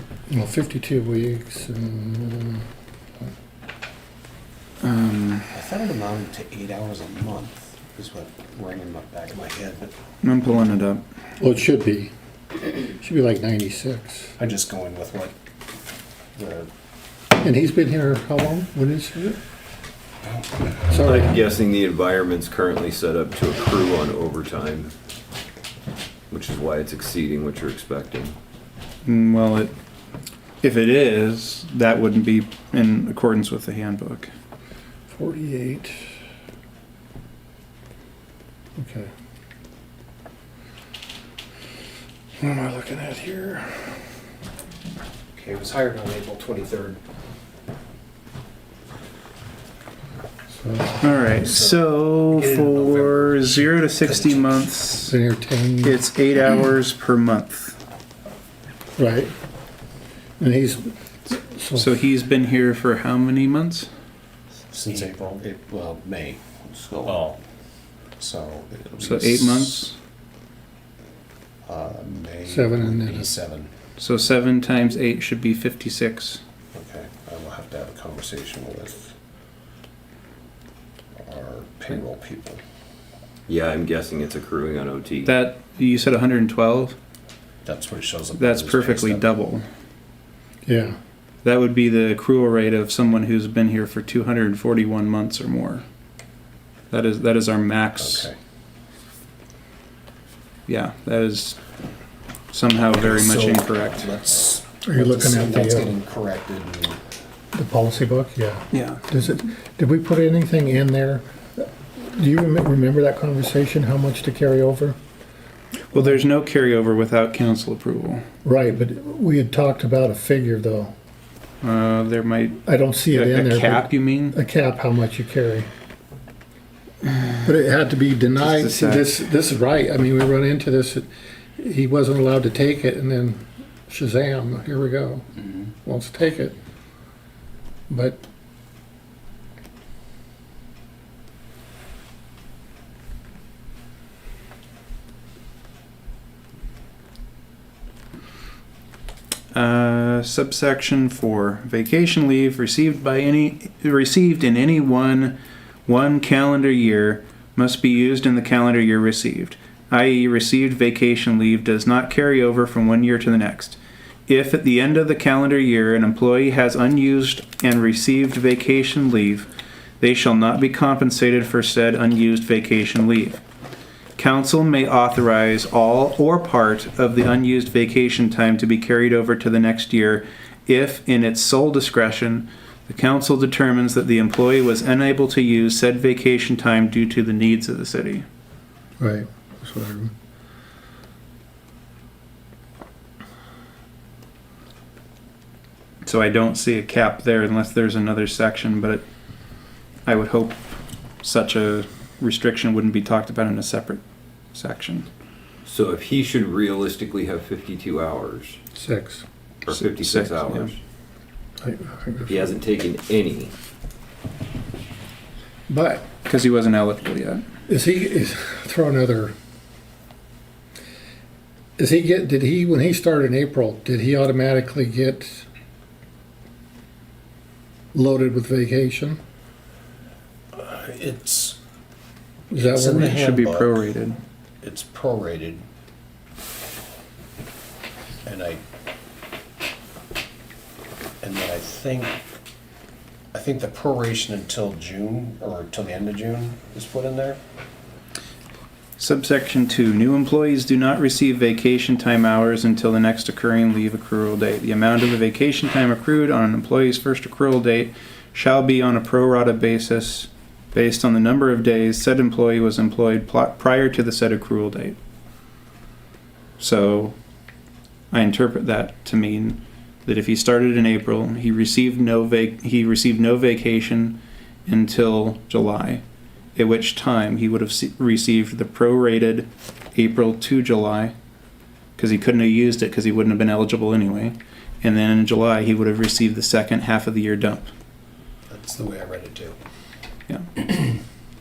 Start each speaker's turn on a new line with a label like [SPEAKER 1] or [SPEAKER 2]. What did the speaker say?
[SPEAKER 1] Well, 52 weeks and, um,
[SPEAKER 2] Um,
[SPEAKER 3] I thought it amounted to eight hours a month, is what rang in my back of my head, but
[SPEAKER 2] I'm pulling it up.
[SPEAKER 1] well, it should be, should be like 96.
[SPEAKER 3] I'm just going with what the,
[SPEAKER 1] And he's been here how long? When is it? Sorry.
[SPEAKER 4] I'm guessing the environment's currently set up to accrue on overtime, which is why it's exceeding what you're expecting.
[SPEAKER 2] Mm, Well, it, if it is, that wouldn't be in accordance with the handbook.
[SPEAKER 1] 48. Okay. What am I looking at here?
[SPEAKER 3] okay, it was hired on April 23rd.
[SPEAKER 1] So,
[SPEAKER 2] All right, so
[SPEAKER 3] Beginning of
[SPEAKER 2] for
[SPEAKER 3] November.
[SPEAKER 2] zero to 60 months,
[SPEAKER 1] been here 10,
[SPEAKER 2] it's eight hours per month.
[SPEAKER 1] right? And he's,
[SPEAKER 2] So
[SPEAKER 3] Oh.
[SPEAKER 1] so,
[SPEAKER 2] he's been here for how many months?
[SPEAKER 3] Since April, Oh. it- well, May,
[SPEAKER 5] So,
[SPEAKER 3] so. it'll be
[SPEAKER 2] So eight
[SPEAKER 3] s-
[SPEAKER 2] months?
[SPEAKER 3] Uh, May.
[SPEAKER 1] Seven and
[SPEAKER 3] would
[SPEAKER 1] then
[SPEAKER 3] be
[SPEAKER 1] a-
[SPEAKER 3] Seven,
[SPEAKER 2] So seven times eight should be 56.
[SPEAKER 3] okay, I will have to have a conversation with our payroll people.
[SPEAKER 4] Yeah, I'm guessing it's accruing on OT.
[SPEAKER 2] That, you said 112?
[SPEAKER 3] That's what it shows up.
[SPEAKER 2] That's
[SPEAKER 3] on this pay
[SPEAKER 2] perfectly
[SPEAKER 3] stub.
[SPEAKER 2] double.
[SPEAKER 1] yeah,
[SPEAKER 2] That would be the accrual rate of someone who's been here for 241 months or more. That is, that is our max.
[SPEAKER 3] Okay.
[SPEAKER 2] Yeah, that is somehow very much
[SPEAKER 3] So,
[SPEAKER 2] incorrect.
[SPEAKER 3] Let's.
[SPEAKER 1] Are you
[SPEAKER 3] let's
[SPEAKER 1] looking
[SPEAKER 3] see
[SPEAKER 1] at the,
[SPEAKER 3] what's
[SPEAKER 1] uh,
[SPEAKER 3] getting corrected and-
[SPEAKER 1] the policy book, yeah.
[SPEAKER 2] Yeah.
[SPEAKER 1] Does it, did we put anything in there? Do you rem- remember that conversation, how much to carry over?
[SPEAKER 2] Well, there's no carryover without council approval.
[SPEAKER 1] Right, but we had talked about a figure, though.
[SPEAKER 2] Uh, there might
[SPEAKER 1] I don't see it in
[SPEAKER 2] a,
[SPEAKER 1] there.
[SPEAKER 2] a
[SPEAKER 1] but-
[SPEAKER 2] cap, you mean?
[SPEAKER 1] a cap how much you carry. But it had to be denied.
[SPEAKER 2] Just
[SPEAKER 1] See,
[SPEAKER 2] a
[SPEAKER 1] this, this is right. I mean, we run into this, he wasn't allowed to take it and then Shazam, here we go. Wants to take it. But
[SPEAKER 2] Uh, subsection four: Vacation leave received by any received in any one one calendar year must be used in the calendar year received. I.e., received vacation leave does not carry over from one year to the next. If at the end of the calendar year an employee has unused and received vacation leave, they shall not be compensated for said unused vacation leave. Council may authorize all or part of the unused vacation time to be carried over to the next year if, in its sole discretion, the council determines that the employee was unable to use said vacation time due to the needs of the city.
[SPEAKER 1] Right. That's what I rem-
[SPEAKER 2] So I don't see a cap there unless there's another section, but I would hope such a restriction wouldn't be talked about in a separate section.
[SPEAKER 4] So if he should realistically have 52 hours,
[SPEAKER 1] Six.
[SPEAKER 4] or
[SPEAKER 2] Six,
[SPEAKER 4] 56
[SPEAKER 2] yeah.
[SPEAKER 4] hours,
[SPEAKER 1] I- I think
[SPEAKER 4] if
[SPEAKER 1] that's-
[SPEAKER 4] he hasn't taken any,
[SPEAKER 1] But
[SPEAKER 2] Because he wasn't eligible yet.
[SPEAKER 1] is he, is, throw another. Is he get, did he, when he started in April, did he automatically get loaded with vacation?
[SPEAKER 3] It's,
[SPEAKER 1] Is that
[SPEAKER 3] It's
[SPEAKER 1] what
[SPEAKER 3] in
[SPEAKER 1] we
[SPEAKER 3] the
[SPEAKER 2] It should be
[SPEAKER 3] Handbook.
[SPEAKER 2] prorated.
[SPEAKER 3] it's prorated. And I, and then I think, I think the proration until June, or till the end of June is put in there.
[SPEAKER 2] Subsection 2. New employees do not receive vacation time hours until the next occurring leave accrual date. The amount of the vacation time accrued on an employee's first accrual date shall be on a pro rata basis based on the number of days said employee was employed pl- prior to the said accrual date. So I interpret that to mean that if he started in April, he received no vac- he received no vacation until July at which time he would have se- received the prorated April to July, because he couldn't have used it because he wouldn't have been eligible anyway. And then in July, he would have received the second half of the year dump,
[SPEAKER 3] That's the way I read it too.